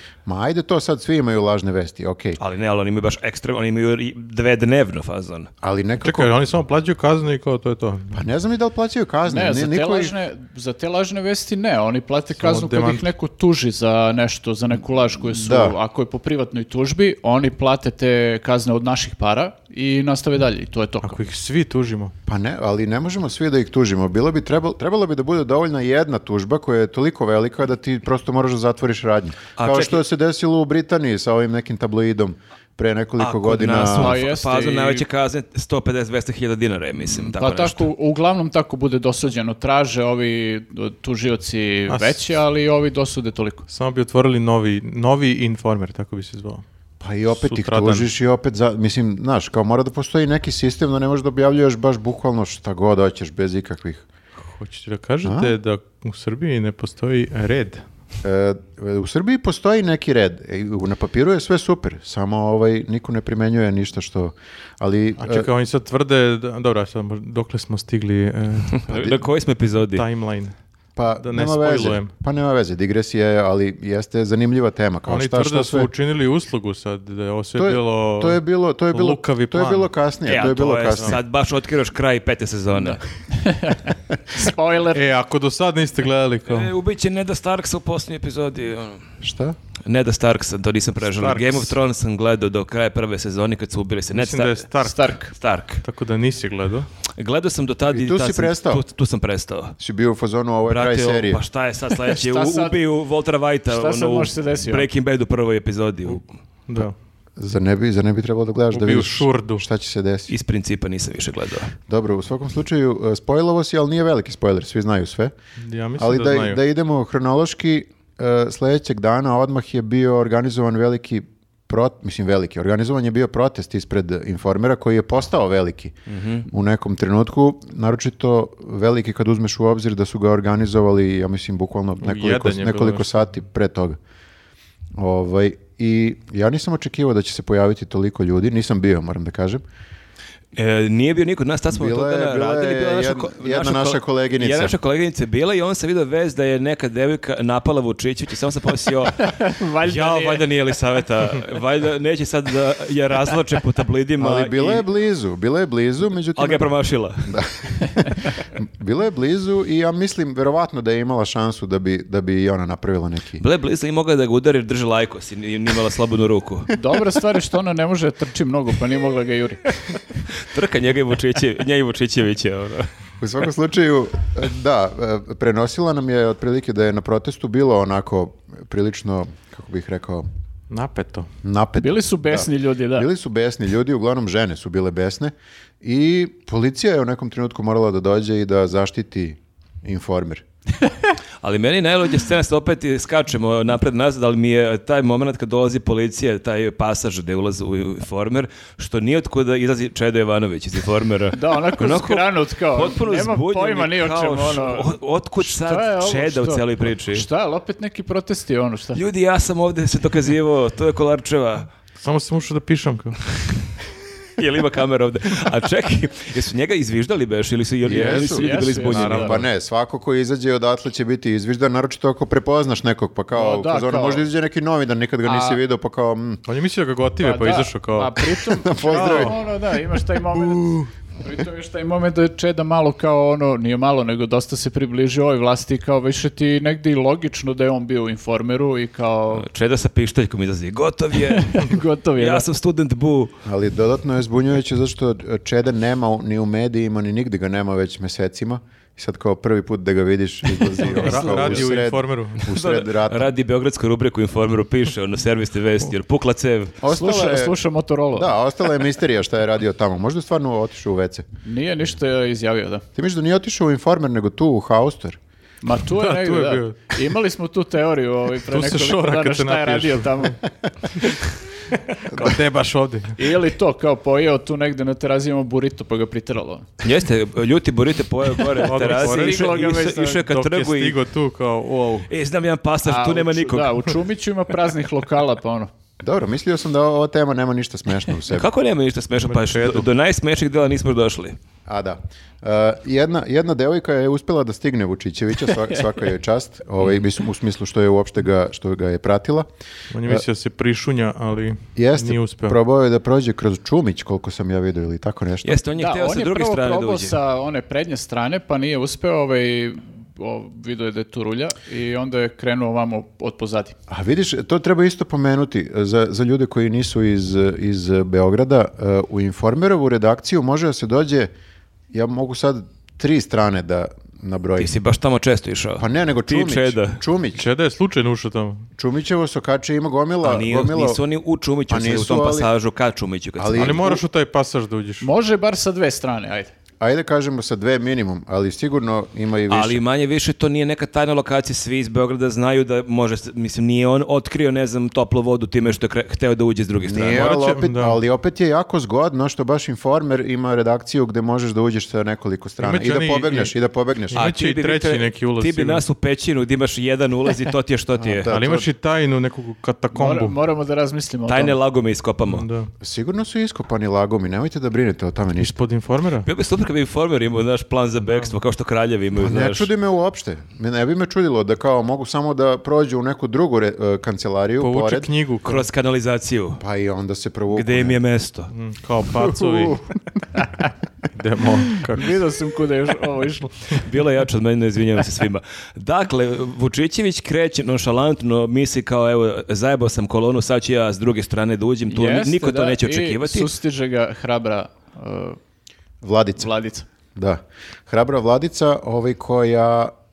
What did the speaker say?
Ma ajde to sad, svi imaju lažne vesti, okej. Ali ne, ali oni imaju baš ekstrem, oni imaju i dve dnevno fazon. Ali nekako... Čekaj, oni samo plaćaju kazne i kao to je to. Pa ne znam i da li plaćaju kazne. Ne, ni- za te, niko ih- lažne, za te lažne vesti ne, oni plate kaznu kad demant. ih neko tuži za nešto, za neku laž koju su, Da. ako je po privatnoj tužbi, oni plate te kazne od naših para i nastave dalje i to je to. Ako ih svi tužimo. Pa ne, ali ne možemo svi da ih tužimo. Bilo bi trebalo, trebalo bi da bude dovoljna jedna tužba koja je toliko velika da ti prosto moraš da zatvoriš radnju. A Kao čekaj- što se desilo u Britaniji sa ovim nekim tabloidom pre nekoliko godina. nas Pa u jeste fazon i- najveće kazne 150-200 hiljada dinara, je, mislim, tako Pa nešto. tako, uglavnom tako bude dosuđeno. Traže ovi tužioci A s- veće, ali ovi dosude toliko. Samo bi otvorili novi, novi informer, tako bi se zvao. Pa i opet ih Sutradan. tužiš i opet, za, mislim, znaš, kao mora da postoji neki sistem da ne možeš da objavljuješ baš bukvalno šta god hoćeš bez ikakvih. Hoćete da kažete da u Srbiji ne postoji red? E, u Srbiji postoji neki red. E, na papiru je sve super, samo ovaj, niko ne primenjuje ništa što... Ali, A e, čekaj, Znači, oni sad tvrde, da, dobro, sad, mo- dokle smo stigli e, Na kojoj smo epizodi? timeline? Pa, Da ne nema veze. spojlujem. Pa nema veze, digresija je, ali jeste zanimljiva tema. Kao Oni šta, tvrde što da su sve... učinili uslugu sad, da je ovo sve To je, bilo... to je bilo, to je bilo, lukavi to je plan. bilo kasnije, E, a to je bilo kasnije. sad baš otkrivaš kraj pete sezone. Spoiler. E, ako do sad niste gledali kao... E, ubiće Neda Starksa u posljednjoj epizodi. Ono. Šta? Neda Starksa, to nisam preželio. Starks. Game of Thrones sam gledao do kraja prve sezoni kad su ubili se. Ned Mislim da je Stark- Stark. Stark. Stark. Tako da nisi gledao. Gledao sam do tada I tu si prestao? Tu, tu sam prestao. Si bio u fazonu ovo je kraj Brate, o, serije. pa šta je sad sledeće? Šta U- sad? Ubiju Voltera Vajta Šta sad ono, u može se desiti, ono? Breaking Bad u prvoj epizodi. U, Da. Zar ne bi, zar ne bi trebalo da gledaš da Ubiju Pa, vidiš Šurdu. šta će se desiti? iz principa nisam više gledao. Dobro, u svakom slučaju, e, spojlovo si, ali nije veliki spoiler, svi znaju sve. Ja mislim ali da, da, znaju. da idemo hronološki, e, sledećeg dana odmah je bio organizovan veliki prot, mislim veliki, organizovan je bio protest ispred informera koji je postao veliki Mhm. u nekom trenutku, naročito veliki kad uzmeš u obzir da su ga organizovali, ja mislim, bukvalno nekoliko, jedan je bilo nekoliko još. sati pre toga. Ovaj, I ja nisam očekivao da će se pojaviti toliko ljudi, nisam bio, moram da kažem. E, nije bio niko od nas, tad smo Bila to je- dana bila radili. je bila naša, jedna- ko- jedna naša ko- koleginica. Jedna naša koleginica je bila i on se vidio vez da je neka devojka napala Vučićić i samo sam posio, Valjda jao, nije. valjda nije Elisaveta, valjda neće sad da je razloče po tablidima. Ali bila i- je blizu, bila je blizu, međutim... Ali ga je promašila. Bila je blizu i ja mislim verovatno da je imala šansu da bi, da bi i ona napravila neki... Bila je blizu i mogla da ga udari jer drži lajkos i nije nije imala slobodnu ruku. Dobra stvar je što ona ne može da trči mnogo, pa nije mogla ga juri. Trka njega i Vučiće, nje i Vučićevića. Ono. U svakom slučaju, da, e, prenosila nam je otprilike da je na protestu bilo onako prilično, kako bih rekao, Napeto. napet. Bili su besni ljudi, da. Bili su besni ljudi, uglavnom žene su bile besne i policija je u nekom trenutku morala da dođe i da zaštiti informer. Ali meni najluđa scena, sad opet i skačemo napred nazad, ali mi je taj moment kad dolazi policija, taj pasaž gde ulazi u informer, što nije otkuda izlazi Čedo Jovanović iz informera. Da, onako skranut kao, potpuno nema zbunjen pojma je, ni o kao, čemu, š- ono. o- Otkud sad Šta je ovo, Čeda u što? cijeloj priči? Šta, ali opet neki protesti, ono, šta? Ljudi, ja sam ovde se dokazivao, to je Kolarčeva. Samo sam ušao da pišem kao. Jel ima kamera ovde? A čekaj, jesu njega izviždali beš ili su, jel, Jesu, ili su ljudi jesu, bili zbunjeni? naravno. Pa ne, svako ko izađe odatle će biti izviždan, naročito ako prepoznaš nekog, pa kao, O, da, fazonu, kao- možda izađe neki novinar, nikad ga nisi A- video, pa kao, mm, On je mislio da ga gotive, pa, da, izašao kao... Pa pritom, Pozdravi. kao, ono, da, imaš taj moment. Pritom još taj moment da je Čeda malo kao ono, nije malo, nego dosta se približio ovoj vlasti i kao više ti negdje i logično da je on bio u informeru i kao Čeda sa pištaljkom izlazi, gotov je, gotov je. ja da. sam student bu. Ali dodatno je zbunjujuće zato što Čeda nema u- ni u medijima, ni nigde ga nema već mesecima. I sad kao prvi put da ga vidiš izlazi Mislim, ovako radi u sred- Informeru. Pa, U sred rata. Radi beogradsku rubriku u informeru, piše ono servisne vesti, jer pukla cev. Ostala Sluša, je- sluša Motorola. Da, ostala je misterija šta je radio tamo. Možda je stvarno otišao u WC. Nije ništa izjavio, da. Ti misliš da nije otišao u informer, nego tu u haustor? Ma tu je Da, negdje, tu je da. bio. Imali smo tu teoriju ovaj, pre Tu se nekoliko šora kad te dana šta je napiješ. radio tamo. Kao te baš ovdje. Ili to, kao pojeo tu negdje na terazijama burrito pa ga priteralo. Jeste, ljuti burite pojeo gore na Odmah terasi, gore. išao Stiglo ga već išao- išao je ka Dok je trgu i... stigo tu kao, wow. E, znam jedan pasaž, A tu nema u Ču- nikog. Da, u Čumiću ima praznih lokala, pa ono. Dobro, mislio sam da ova tema nema ništa smešno u sebi. Kako nema ništa smešno, pa Čedu. do, do najsmešnijeg dela nismo došli. A da. E, jedna, jedna devojka je uspjela da stigne Vučićevića, svaka, svaka joj čast, ovaj, mislim, u smislu što je uopšte ga, što ga je pratila. On je mislio da se prišunja, ali E, Jeste, nije uspeo. probao je da prođe kroz Čumić, koliko sam ja vidio, ili tako nešto. Jeste, on je Da, hteo on sa je druge prvo strane da probao uđe. sa one prednje strane, pa nije uspeo, ovaj, o, vidio je da je tu rulja i onda je krenuo vamo od pozadi. A vidiš, to treba isto pomenuti e, za, za ljude koji nisu iz, iz Beograda. e, U Informerovu redakciju može da se dođe, ja mogu sad tri strane da nabrojim. Ti si baš tamo često išao. Pa ne, nego Ti Čumić. Čeda. Čumić. Čeda je slučajno ušao tamo. Čumićevo sokače ima gomila. A nije, gomila- nisu oni u Čumiću, Pa sad u nisu, tom ali- pasažu, ka Čumiću. Kad Ali- ali... Ali moraš u taj pasaž da uđeš. Može bar sa dve strane, ajde. Ajde kažemo sa dve minimum, ali sigurno ima i više. Ali manje više to nije neka tajna lokacija, svi iz Beograda znaju da može, se- mislim, nije on otkrio, ne znam, toplu vodu time što je kre- hteo da uđe s druge strane. Nije, morat ali će- opet, da. ali opet je jako zgodno što baš Informer ima redakciju gde možeš da uđeš sa nekoliko strana Imaće i da oni i- pobegneš, i, da pobegneš. A- Imaće ti i bi, treći Viktor, neki ulaz Ti bi sigurno. nas u pećinu gdje imaš jedan ulaz i to ti je što ti je. da, ali to- imaš i tajnu neku Mora- katakombu. moramo da razmislimo Tajne o tome. lagome iskopamo. Da. Sigurno su iskopani lagomi, nemojte da brinete o tome ništa. Ispod informera? Bio bi super kad bi informer imao, znaš, plan za bekstvo, kao što kraljevi imaju, Pa Ne znaš. čudi me uopšte. Me- Ne bi me čudilo da kao mogu samo da prođu u neku drugu re- e, kancelariju Povuče pored, knjigu ko- Kroz kanalizaciju. pa i onda se provuku. Gde im ne. je mesto? Mm, kao pacovi. U. Idemo. Kako? Vidio sam kuda je ovo išlo. Bilo je jače od mene, izvinjavam se svima. Dakle, Vučićević kreće nonšalantno, misli kao, evo, zajebao sam kolonu, sad ću ja s druge strane da uđem, tu Jeste, niko to da, neće i očekivati. sustiže ga hrabra uh, Vladica. vladica. Da. Hrabra Vladica, ovaj koja,